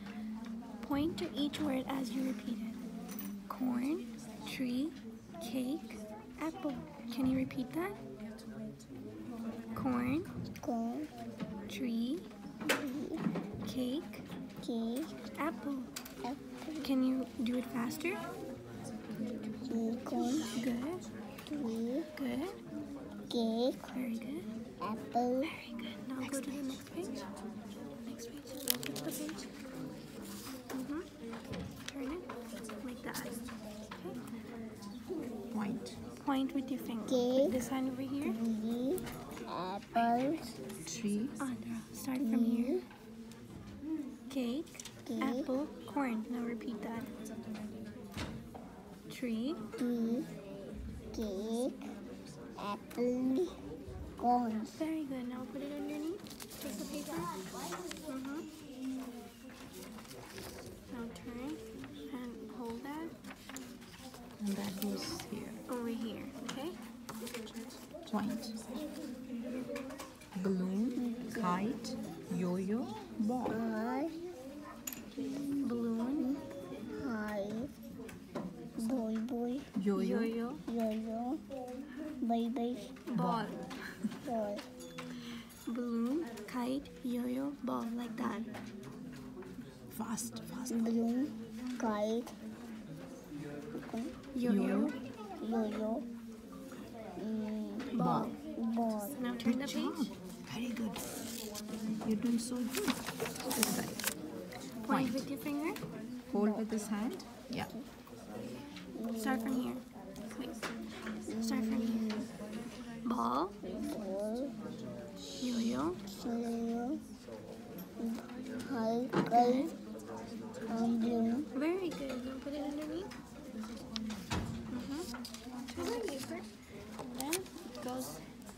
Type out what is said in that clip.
Point to each word as you repeat it. Corn, tree, cake, apple. Can you repeat that? Corn, Corn, tree, cake, cake, apple. apple, Can you do it faster? corn, Good, tree, good, cake, very good, apple, very good. Now go to the next page. Next page. Flip the page. Mm-hmm. Turn it like that. Okay. Point. Point with your finger. Okay. Like this hand over here. Mm-hmm. tree, apple, Tree. Aadhira, start from mm-hmm. here. Cake, Cake. apple, corn. Now repeat that. Tree, tree, cake, apple, corn. very good. Now put it underneath. Take the paper. Mm-hmm. Now turn and hold that And that goes here. over here. Okay. Point. Balloon. Kite. Yo-yo. Ball. Ball, Balloon, hive, boy, boy, Yo-yo. yo-yo, yo-yo, baby, ball. ball, Balloon, kite, yo-yo, ball. Like that. Fast. Fast. balloon, kite, Yo-yo, yo-yo, mm, ball. ball, Now turn the job. page. Very good. You're doing so good. This guy. Point Point. with your finger. Hold with this hand. Yeah. Start from here. Please. Start from here. Ball, yo-yo, yo-yo, kite, um, Very good. Now put it underneath. Mm-hmm. Turn the paper. Then it goes